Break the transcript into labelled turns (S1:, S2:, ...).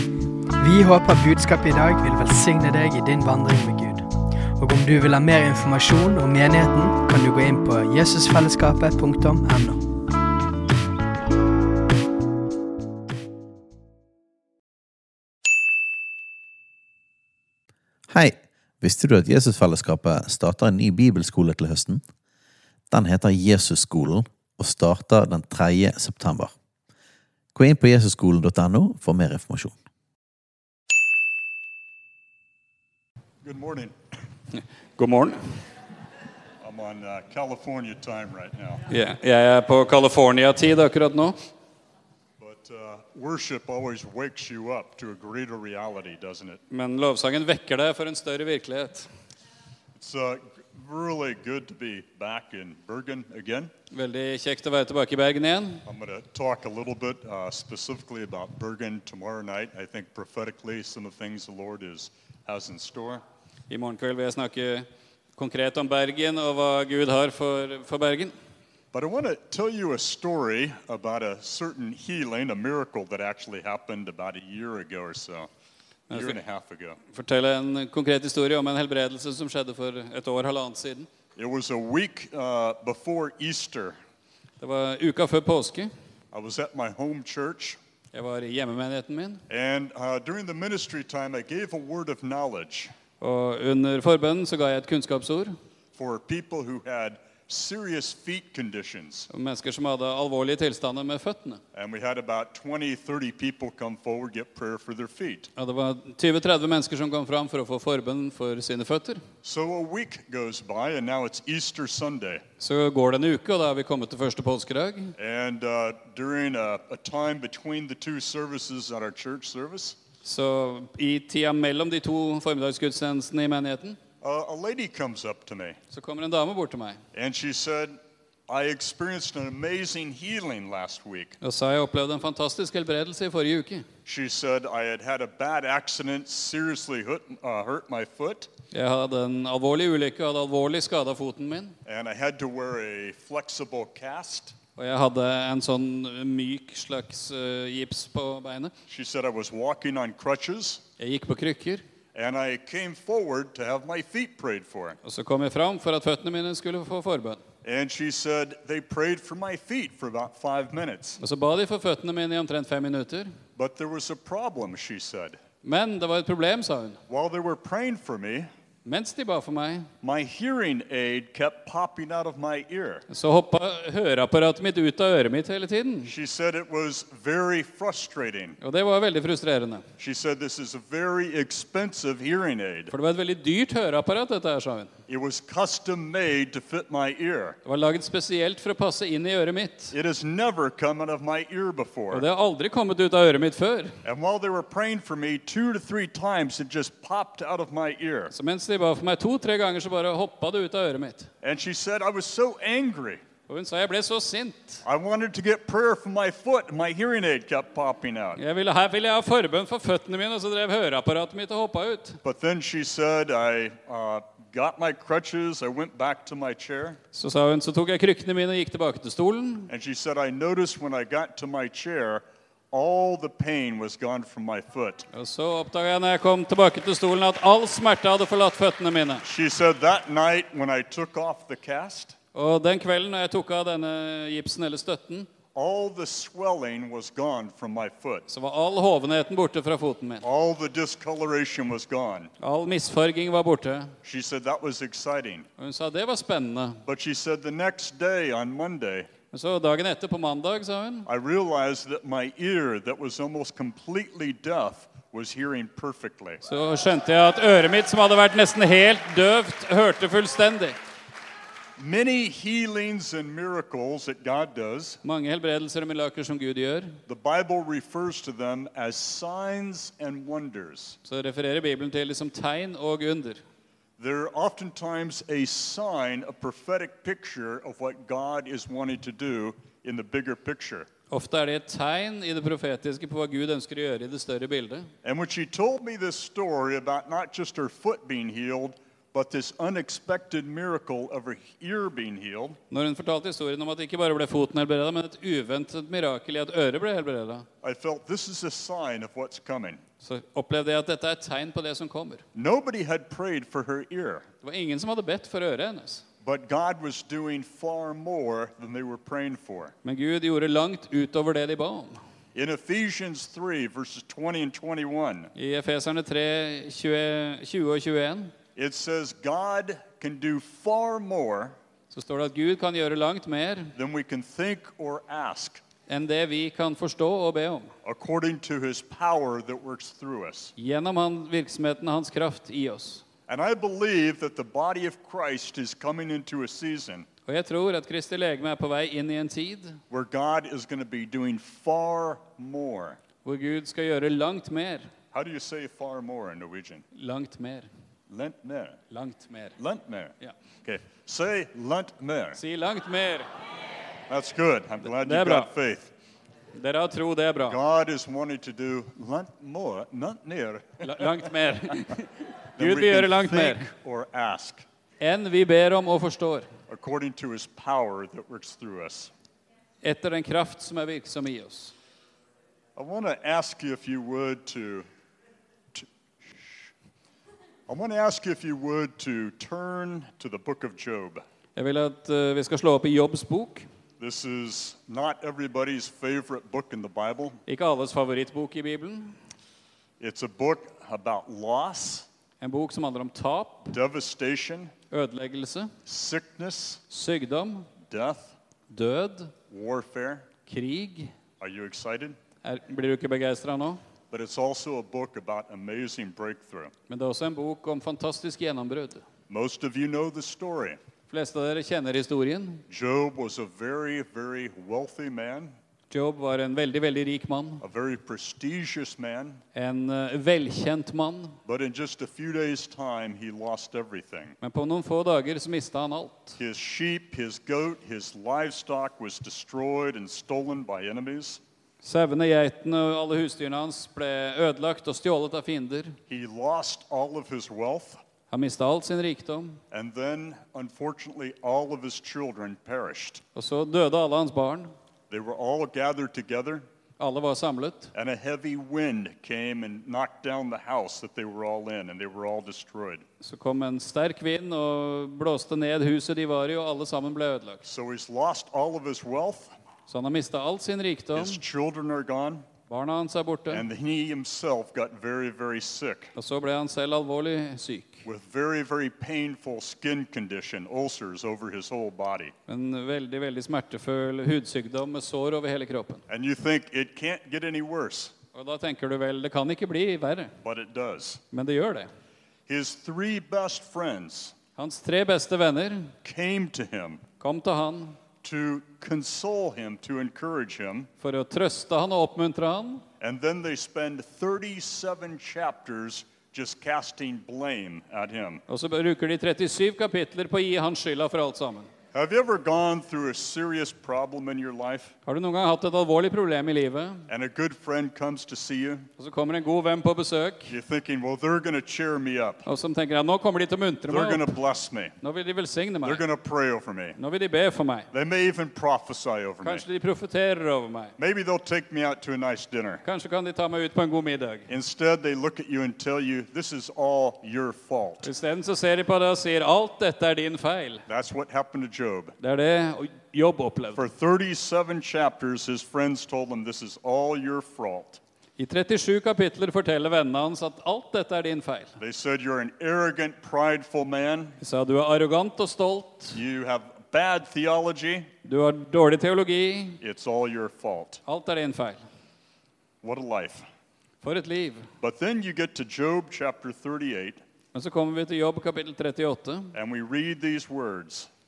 S1: Vi håper budskapet i dag vil velsigne deg i din vandring med Gud. Og om du vil ha mer informasjon om menigheten, kan du gå inn på jesusfellesskapet.no.
S2: Hei! Visste du at Jesusfellesskapet starter en ny bibelskole til høsten? Den heter Jesusskolen og starter den 3. september. Gå inn på jesusskolen.no for mer informasjon.
S3: Good morning.
S4: God morgen.
S3: I'm on uh, California time right now,
S4: Ja, Jeg er på California-tid akkurat nå.
S3: but uh, worship always wakes you up to a greater reality, doesn't it?
S4: Men lovsangen vekker deg for en større virkelighet.
S3: It's uh, really good to be back in Bergen again.
S4: Veldig kjekt å være tilbake i Bergen igjen.
S3: I'm going to talk a little bit uh, specifically about Bergen tomorrow night. I think prophetically, some of the things the Lord is has in store.
S4: I morgen kveld vil jeg snakke konkret om Bergen og hva Gud har for, for Bergen.
S3: But I want to tell you a story about a certain healing, a miracle that actually happened about a year ago or so, a year and a half ago.
S4: Fortelle en konkret historie om en helbredelse som skjedde for et år halvannet siden.
S3: It was a week uh, before Easter.
S4: Det var uka før påske.
S3: I was at my home church,
S4: Jeg var i hjemmemenigheten min.
S3: and uh, during the ministry time, I gave a word of knowledge
S4: Og under forbønnen så ga jeg et kunnskapsord
S3: for people who had serious feet conditions.
S4: om mennesker som hadde alvorlige tilstander med føttene.
S3: And we had about 20, 30 people come forward, get prayer for their feet.
S4: Og det var 20-30 mennesker som kom fram for å få forbønn for sine føtter.
S3: So a week goes by, and now it's Easter Sunday.
S4: Så går det en uke, og da er vi kommet til første påskedag.
S3: And uh, during a, a time between the two services at our church service,
S4: Så i tida mellom de to formiddagsgudstjenestene i menigheten,
S3: uh, a lady comes up to me,
S4: så kommer en dame bort til meg
S3: and she said, I experienced an amazing healing last week.
S4: og sa jeg opplevde en fantastisk helbredelse i forrige uke.
S3: She said, I had had a bad accident, seriously hurt, uh, hurt my foot,
S4: Jeg hadde en alvorlig ulykke og hadde alvorlig skada foten min.
S3: and I had to wear a flexible cast.
S4: Og jeg hadde en sånn myk slags eh, gips på beinet.
S3: She said, I was walking on crutches,
S4: Jeg gikk på krykker,
S3: and I came forward to have my feet prayed for.
S4: og så kom jeg fram for at føttene mine skulle få forbønn.
S3: And she said, They prayed for my feet for about five minutes.
S4: Og så ba de for føttene mine i omtrent fem minutter.
S3: But there was a problem, she said.
S4: Men det var et problem, sa hun.
S3: While they were praying for me,
S4: Mens de ba for meg,
S3: my hearing aid kept popping out of my ear.
S4: så hoppa høreapparatet mitt ut av øret mitt hele tiden.
S3: She said it was very frustrating.
S4: Og det var veldig frustrerende.
S3: She said, This is a very expensive hearing aid.
S4: For det var et veldig dyrt høreapparat, dette her, sa hun.
S3: It was custom made to fit my ear.
S4: Det var laget spesielt for å passe inn i øret mitt.
S3: It has never come out of my ear
S4: Og
S3: before.
S4: det har aldri kommet ut av øret mitt før.
S3: And while they were praying for me, two to three times it just popped out of my ear.
S4: Så mens de ba for meg to-tre ganger, så bare hoppa det ut av øret mitt.
S3: And she said, I was so angry.
S4: Og hun sa jeg ble så sint.
S3: I wanted to get prayer for my foot, and my hearing aid kept popping out.
S4: Jeg ville, her ville jeg ha forbønn for føttene mine, og så drev høreapparatet mitt og hoppa ut.
S3: But then she said, I uh, got my crutches, I went back to my chair,
S4: Så sa hun, så tok jeg krykkene mine og gikk tilbake til stolen.
S3: and she said, I noticed when I got to my chair, all the pain was gone from my foot.
S4: Og så oppdaga jeg når jeg kom tilbake til stolen, at all smerte hadde forlatt føttene mine.
S3: She said, That night when I took off the cast,
S4: Og den kvelden når jeg tok av denne gipsen eller støtten,
S3: All the swelling was gone from my foot.
S4: så var all hovenheten borte fra foten min.
S3: All the discoloration was gone.
S4: All misfarging var borte.
S3: She said that was exciting.
S4: Og hun sa det var spennende.
S3: But she said the next day on Monday,
S4: Men så dagen etter, på mandag, sa hun,
S3: I realized that my ear, that was almost completely deaf, was hearing perfectly.
S4: så skjønte jeg at øret mitt, som hadde vært nesten helt døvt, hørte fullstendig.
S3: Many healings and miracles that God does,
S4: Mange helbredelser og mirakler som Gud gjør,
S3: the Bible refers to them as signs and wonders.
S4: så refererer Bibelen til det som tegn og under.
S3: They're oftentimes a sign, a prophetic picture of what God is wanting to do in the bigger picture.
S4: Ofte er det et tegn i det profetiske på hva Gud ønsker å gjøre i det større bildet.
S3: And when she told me this story about not just her foot being healed, But this unexpected miracle of her ear being healed
S4: Når hun fortalte historien om at ikke bare ble foten helbreda, men et uventet mirakel i at øret ble helbreda,
S3: I felt this is a sign of what's coming.
S4: så opplevde jeg at dette er et tegn på det som kommer.
S3: Nobody had prayed for her ear,
S4: Det var ingen som hadde bedt for øret hennes.
S3: but God was doing far more than they were praying for.
S4: Men Gud gjorde langt utover det de ba om.
S3: In Ephesians 3, verses 20 and 21,
S4: I Efeserne 3, 20, 20 og 21
S3: it says, God can do far more
S4: så står det at Gud kan gjøre langt mer
S3: than we can think or ask,
S4: enn det vi kan forstå og be om,
S3: according to his power that works through us.
S4: gjennom han, virksomheten hans kraft i oss.
S3: And I believe that the body of Christ is coming into a season
S4: Og jeg tror at Kristi legeme er på vei inn i en tid
S3: where God is going to be doing far more.
S4: hvor Gud skal gjøre langt mer.
S3: How do you say far more in Norwegian?
S4: Langt mer.
S3: Lent mer.
S4: Langt mer.
S3: Lent mer.
S4: Ja.
S3: Okay. Say lent mer.
S4: Si langt mer.
S3: That's good. I'm glad you
S4: Debra.
S3: got faith.
S4: Dere har tro, det er bra.
S3: God is wanting to do lent more, lent near,
S4: La- Langt mer.
S3: than
S4: Gud
S3: we
S4: vil gjøre
S3: can
S4: langt mer
S3: think or ask,
S4: enn vi ber om og forstår,
S3: according to His power that works through us.
S4: etter den kraft som er virksom i oss.
S3: I want to ask you if you would to. to shh. I want to ask you if you would to turn to the book of Job.
S4: Jeg vil at eh, vi skal slå opp i Jobbs bok.
S3: This is not everybody's favorite book in the Bible.
S4: Ikke alles favorittbok i Bibelen.
S3: It's a book about loss,
S4: En bok som handler om tap,
S3: devastation,
S4: ødeleggelse,
S3: sickness,
S4: sykdom,
S3: death,
S4: død,
S3: warfare.
S4: krig.
S3: Are you excited?
S4: Er, blir du ikke begeistra nå?
S3: But it's also a book about amazing breakthrough.
S4: Men det er også en bok om fantastisk gjennombrudd.
S3: Most of you know the story.
S4: De fleste av dere kjenner historien.
S3: Job was a very, very wealthy man,
S4: Job var en veldig, veldig rik mann.
S3: a very prestigious man,
S4: En eh, velkjent mann.
S3: but in just a few days' time, he lost everything.
S4: Men på noen få dager så mista han alt.
S3: His sheep, his goat, his livestock was destroyed and stolen by enemies.
S4: Sauene, geitene og alle husdyrene hans ble ødelagt og stjålet av fiender.
S3: He lost all of his wealth,
S4: Han mista all sin rikdom.
S3: and then, unfortunately, all of his children perished.
S4: Og så døde alle hans barn.
S3: They were all gathered together,
S4: Alle var samlet.
S3: and a heavy wind came and knocked down the house that they were all in, and they were all destroyed.
S4: Så kom en sterk vind og blåste ned huset de var i, og alle sammen ble ødelagt.
S3: So he's lost all of his wealth,
S4: Så han har mista all sin rikdom.
S3: his children are gone,
S4: Barna hans er borte.
S3: and he himself got very, very sick
S4: Og så ble han selv alvorlig syk.
S3: with very, very painful skin condition, ulcers over his whole body.
S4: En veldig veldig smertefull hudsykdom med sår over hele kroppen.
S3: And you think it can't get any worse,
S4: Og da tenker du vel det kan ikke bli verre,
S3: but it does.
S4: men det gjør det.
S3: His three best friends
S4: Hans tre beste venner
S3: came to him
S4: kom til han
S3: to console him, to encourage him.
S4: for å trøste han og oppmuntre han.
S3: And then they spend 37 chapters just casting blame at him.
S4: Og så bruker de 37 kapitler på å gi han skylda for alt sammen.
S3: Have you ever gone through a serious problem in your life
S4: Har du noen gang hatt et alvorlig problem i livet,
S3: and a good friend comes to see you?
S4: og så kommer en god venn på besøk,
S3: You're thinking, well, they're going to cheer me up.
S4: og som tenker at nå kommer de til å muntre
S3: They're
S4: meg
S3: going
S4: opp.
S3: to bless me.
S4: Nå vil de velsigne
S3: They're
S4: meg.
S3: going to pray over me.
S4: Nå vil de be for meg.
S3: They may even prophesy over me.
S4: Kanskje de profeterer over meg.
S3: Maybe they'll take me out to a nice dinner.
S4: Kanskje kan de ta meg ut på en god middag.
S3: Instead, they look at you and tell you, this is all your fault.
S4: Isteden så ser de på det og sier alt dette er din feil.
S3: That's what happened to Job.
S4: Det er det Jobb opplevde.
S3: For 37 chapters, his friends told him, this is all your fault.
S4: I 37 kapitler forteller vennene hans at alt dette er din feil.
S3: They said, You're an arrogant, prideful man.
S4: De sa du er arrogant og stolt,
S3: You have bad theology.
S4: du har dårlig teologi.
S3: It's all your fault.
S4: Alt er din feil.
S3: What a life.
S4: For et liv.
S3: But then you get to Job chapter 38,
S4: Men så kommer vi til Jobb kapittel 38,
S3: and we read these words